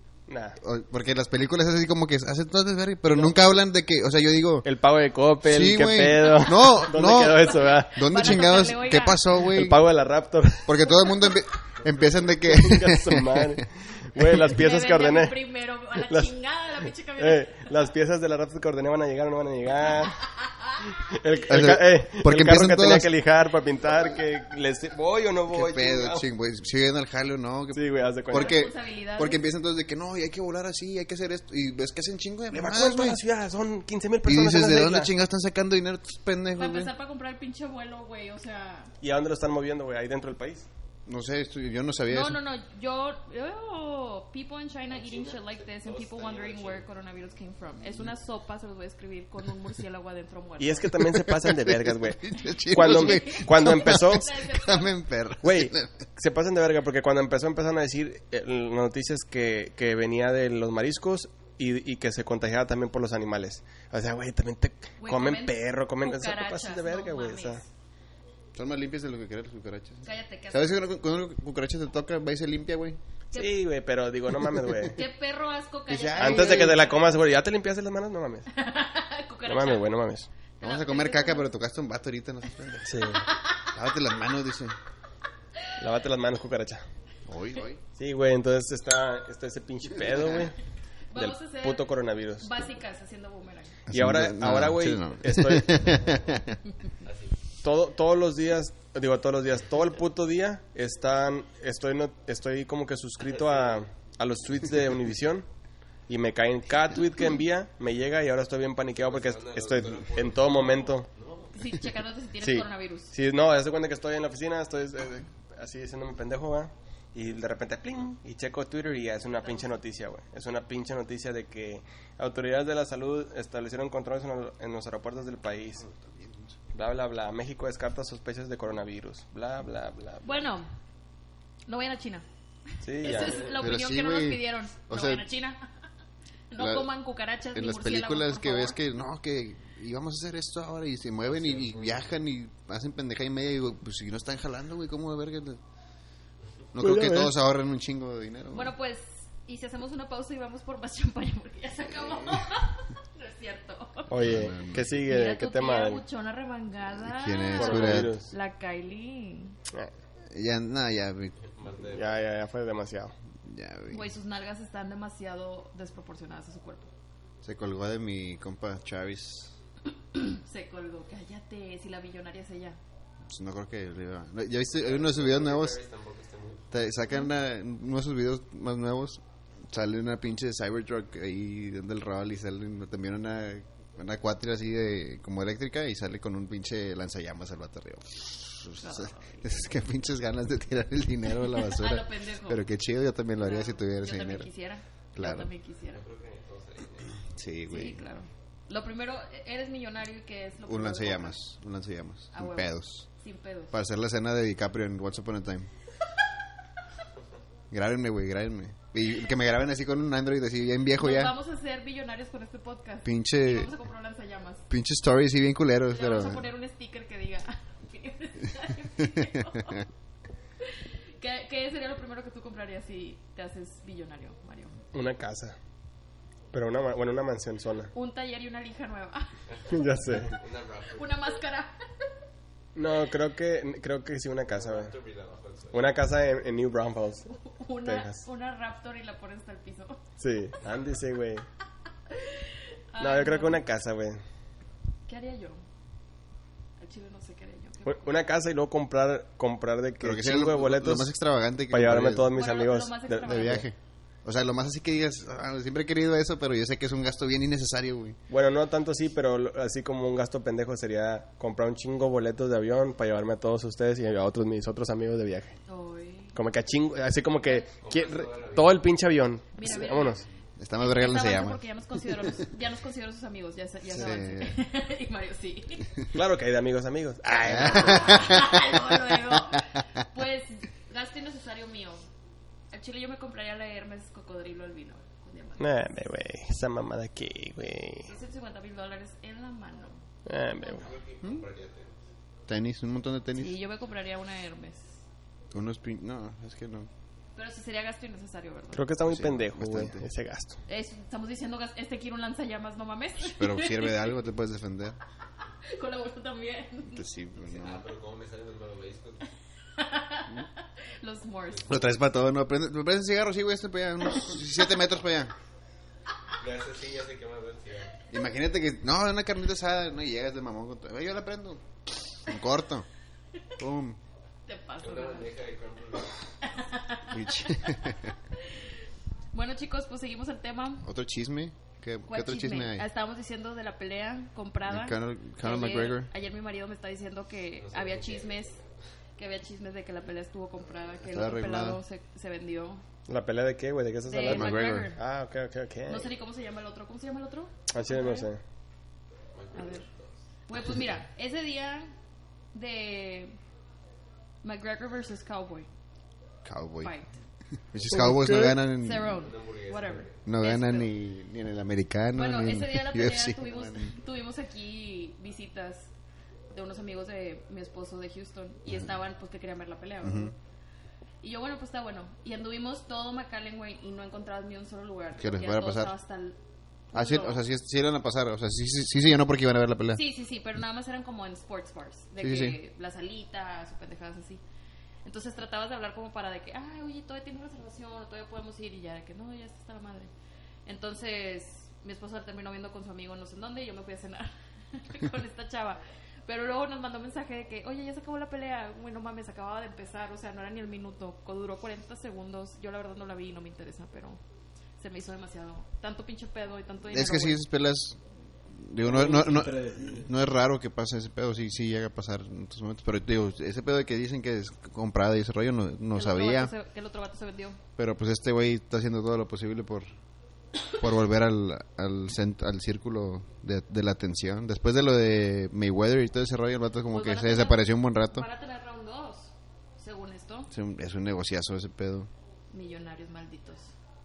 Nah. O- Porque las películas es así como que hacen todo desvergue, pero nunca hablan de que, o sea, yo digo, El pago de Coppel, Sí, qué güey. pedo. No, ¿Dónde no. quedó eso, verdad? ¿dónde Van a chingados? tocarle, oiga. ¿Qué pasó, güey? El pago de la Raptor. Porque todo el mundo empie- empiezan de que... Chinga su madre. Güey, las piezas Me que vendí a mí ordené. Primero, a la Las- chingada, la pinche camioneta. Eh, las piezas de la Raptor que ordené van a llegar o no van a llegar. El, el, O sea, ca- eh, porque el carro empiezan que tenía todos- que lijar para pintar, que les voy o no voy. ¿Qué pedo, chingado? ching, güey? ¿Sigue yendo al jale o no? ¿Qué Sí, güey, haz de cuenta. Porque, Responsabilidades. porque empiezan todos de que no, y hay que volar así, hay que hacer esto. Y ves que hacen chingo de Evacúan mamadas, toda ah, güey. la ciudad, son 15 mil Y personas. en dices, la ¿de isla. dónde chingados están sacando dinero estos Para pues, pendejos, güey? empezar para comprar el pinche vuelo, güey, o sea... ¿Y a dónde lo están moviendo, güey? Ahí dentro del país. No sé, esto- yo no sabía No, eso. no, no. Yo, oh, people in China eating shit like this and people wondering where coronavirus came from. Es una sopa, se los voy a escribir con un murciélago adentro muerto. Y es que también se pasan de vergas, güey. Pinches chinos, Cuando, güey. cuando empezó, Dame perro. güey, se pasan de verga porque cuando empezó empezaron a decir eh, las noticias que, que venía de los mariscos y, y que se contagiaba también por los animales. O sea, güey, también te Güey, comen, perro, comen... O sea, te cucarachas, pasas de verga, no güey. o sea. mames. Son más limpias de lo que creen las cucarachas. Cállate, ¿qué, ¿Sabes que cuando- cuando una cucaracha te toca, va y se limpia, güey? ¿Qué- sí, güey, pero digo, no mames, güey. qué perro asco Pues cállate. ya, Antes de que te la comas, güey, ¿ya te limpiaste las manos? No mames. No Cucaracha. mames, güey, no mames. Vamos a comer caca, pero tocaste un vato ahorita. No sé. Sí. Lávate las manos, dice. Lávate las manos, cucaracha. Hoy, hoy. Sí, güey, entonces está, está ese pinche pedo, güey. Del Vamos a hacer- puto coronavirus. Básicas haciendo boomerang. Y ahora, No, ahora, sí, güey, no. estoy todo, todos los días, digo todos los días, todo el puto día están, estoy, no, estoy como que suscrito a, a los tweets de Univision y me caen cada tweet que envía, me llega y ahora estoy bien paniqueado porque est- estoy en todo momento. Sí, checándote si tienes Sí, coronavirus. sí, no, hace cuenta que estoy en la oficina, estoy eh, así haciéndome pendejo, va. Y de repente, pling, y checo Twitter y es una pinche noticia, güey. Es una pinche noticia de que autoridades de la salud establecieron controles en los, en los aeropuertos del país. Bla, bla, bla. México descarta sospechas de coronavirus. Bla, bla, bla. bla. Bueno, no vayan a China. Sí, ya. Esa es la Pero opinión sí, que no nos güey. pidieron. O no sea, vayan a China. No la- coman cucarachas ni En las murciélagos, películas por que ves favor. que no, que íbamos a hacer esto ahora y se mueven y, y viajan y hacen pendeja y media. Y digo, pues si no están jalando, güey, ¿cómo de verga? No creo que todos ahorren un chingo de dinero. güey. Bueno, pues, y si hacemos una pausa y vamos por más champaña porque ya se acabó. no es cierto. Oye, ¿qué sigue? Mira ¿Qué tu tía tema? buchona remangada. ¿Quién es? Coronavirus. La Kylie. Eh, Ya, nada, ya, güey, Ya, ya, ya fue demasiado. ya, güey. Güey, sus nalgas están demasiado desproporcionadas a su cuerpo. Se colgó de mi compa Chavis. Se colgó. Cállate, si la billonaria es ella. Pues no creo que le iba- no, ¿Ya viste? Hay uno de sus videos nuevos. Te- sacan una- uno de sus videos más nuevos. Sale una pinche Cybertruck ahí dando el rol y sale una- también una, una cuatria así de, como eléctrica y sale con un pinche lanzallamas al vato arriba. O sea, es que pinches ganas de tirar el dinero a la A basura. lo pendejo. Pero qué chido, yo también lo haría si tuviera Yo ese también dinero. quisiera. Claro. Yo también quisiera. Sí, Sí, güey. claro. Lo primero, eres millonario y que es lo Un primero que lanzallamas, un lanzallamas. A Un huevo. pedos. compras? Sin pedos. Para hacer la escena de DiCaprio en What's Up on a Time. grábenme, güey, grábenme. Y que me graben así con un Android así bien viejo Nos ya. Vamos a ser billonarios con este podcast. Y Pinche, vamos a comprar un lanzallamas. pinche story así bien culeros, Le pero... eh. vamos a poner un sticker que diga. "Ah, ¿Qué, ¿Qué sería lo primero que tú comprarías si te haces billonario, Mario? Una casa. Pero una, ma- bueno, una mansión sola. Un taller y una lija nueva. ya sé. Una rapper Una máscara. No, creo que, creo que sí una casa, güey. Una casa en, en New Braunfels. Una, Texas. una Raptor y la pones hasta el piso. Sí, Andy sí, güey. No, Ay, yo creo que una casa, güey. ¿Qué haría yo? Al chile no sé qué haría yo. Pues, ¿Qué- U- Una casa y luego comprar, comprar de que Pero que sea chingo lo, de lo boletos más extravagante que para llevarme a podrías- todos mis Bueno, lo- amigos lo más de- extravagante. de viaje. O sea, lo más así que digas, "Ah, siempre he querido eso, pero yo sé que es un gasto bien innecesario, güey. Bueno, no tanto sí, pero lo- así como un gasto pendejo sería comprar un chingo de boletos de avión para llevarme a todos ustedes y a otros mis otros amigos de viaje. Ay. Como que a chingo, así como que qui- re- todo el pinche avión. Mira, Sí, mira. Vámonos. Está más Ya verga no se avance llama. Porque ya nos considero, ya nos considero sus amigos, ya, se- ya se Sí. avance. y Mario, sí. Claro que hay de amigos amigos. Ay, Luego, luego. Pues, gasto innecesario mío. Al chile yo me compraría la Hermes Cocodrilo al vino. con diamante. no, hombre, güey, esa mamada aquí, güey. 250 mil dólares en la mano. No, hombre, güey. Tenis, un montón de tenis. Y yo me compraría una Hermes. Unos pin... No, es que no. Pero sí sería gasto innecesario, ¿verdad? Creo que está muy Sí, pendejo, güey, bastante. ese gasto. Es- estamos diciendo, gas- este quiere un lanzallamas, no mames. Pero sirve de algo, te puedes defender. Con la bolsa también. Pues sí, pero no. Pero cómo me salen los malos discos. Los Morse. Lo traes para todo, no. Prende, prende el cigarro, sí, güey, este para allá, unos 7 metros para allá. Le hace así, ya sé que más vencía. Imagínate que, no, una carnita asada, no y llegas de mamón. con todo. "Ay, Yo la prendo. Un corto. Pum. Te paso, Una ¿verdad? bandeja de crumble. Y ch- Bueno, chicos, pues seguimos el tema. Otro chisme. ¿Qué, qué ¿Cuál otro chisme, Ah, hay? Estábamos diciendo de la pelea comprada. De Conor- Ayer- Conor McGregor. Ayer mi marido me está diciendo que No sé había por qué. chismes que había chismes de que la pelea estuvo comprada, que el Estaba otro arreglada. pelado se, se vendió. ¿La pelea de qué, güey? ¿De qué estás De hablando? McGregor. McGregor. Ah, ok, ok, ok. No sé ni cómo se llama el otro. ¿Cómo se llama el otro? Al chile no sé. A ver. Güey, pues mira, ese día de McGregor versus Cowboy Cowboy. fight. Pinches Cowboys no ganan, en- Cerrone, whatever. no ganan Este- ni, ni en el americano. Bueno, ni en ese día de la pelea UFC. tuvimos, tuvimos aquí visitas de unos amigos de mi esposo de Houston y estaban, pues que querían ver la pelea. ¿verdad? Y yo, bueno, pues está bueno. Y anduvimos todo McAllen, güey, y no encontrabas ni un solo lugar. Que les Ya fuera a todo pasar. estaba hasta el Ah, sí, culo. o sea, sí, sí iban a pasar. O sea, sí, sí, sí, sí, yo no porque iban a ver la pelea. Sí, sí, sí, pero nada más eran como en sports bars, de Sí, que sí, las alitas o pendejadas así. Entonces tratabas de hablar como para de que, ay, oye, todavía tienes reservación, o todavía podemos ir, y ya, de que no, ya está la madre. Entonces, mi esposo la terminó viendo con su amigo no sé en dónde, y yo me fui a cenar con esta chava. Pero luego nos mandó mensaje de que, oye, ya se acabó la pelea. Bueno, mames, acababa de empezar, o sea, no era ni el minuto, co- duró 40 segundos. Yo la verdad no la vi, no me interesa, pero se me hizo demasiado. Tanto pinche pedo y tanto dinero. Es que sí, güey. esas pelas. Digo, no, no, no, no es raro que pase ese pedo, sí, sí llega a pasar en otros momentos. Pero digo, ese pedo de que dicen que es comprada y ese rollo, no, no Que el otro sabía. vato se- que el otro vato se vendió. Pero pues este güey está haciendo todo lo posible por, por volver al, al, cent- al círculo de, de la atención. Después de lo de Mayweather y todo ese rollo, el vato como Pues van que a se tener- desapareció un buen rato. Van a tener round 2, según esto. Es un, es un negociazo ese pedo. Millonarios malditos.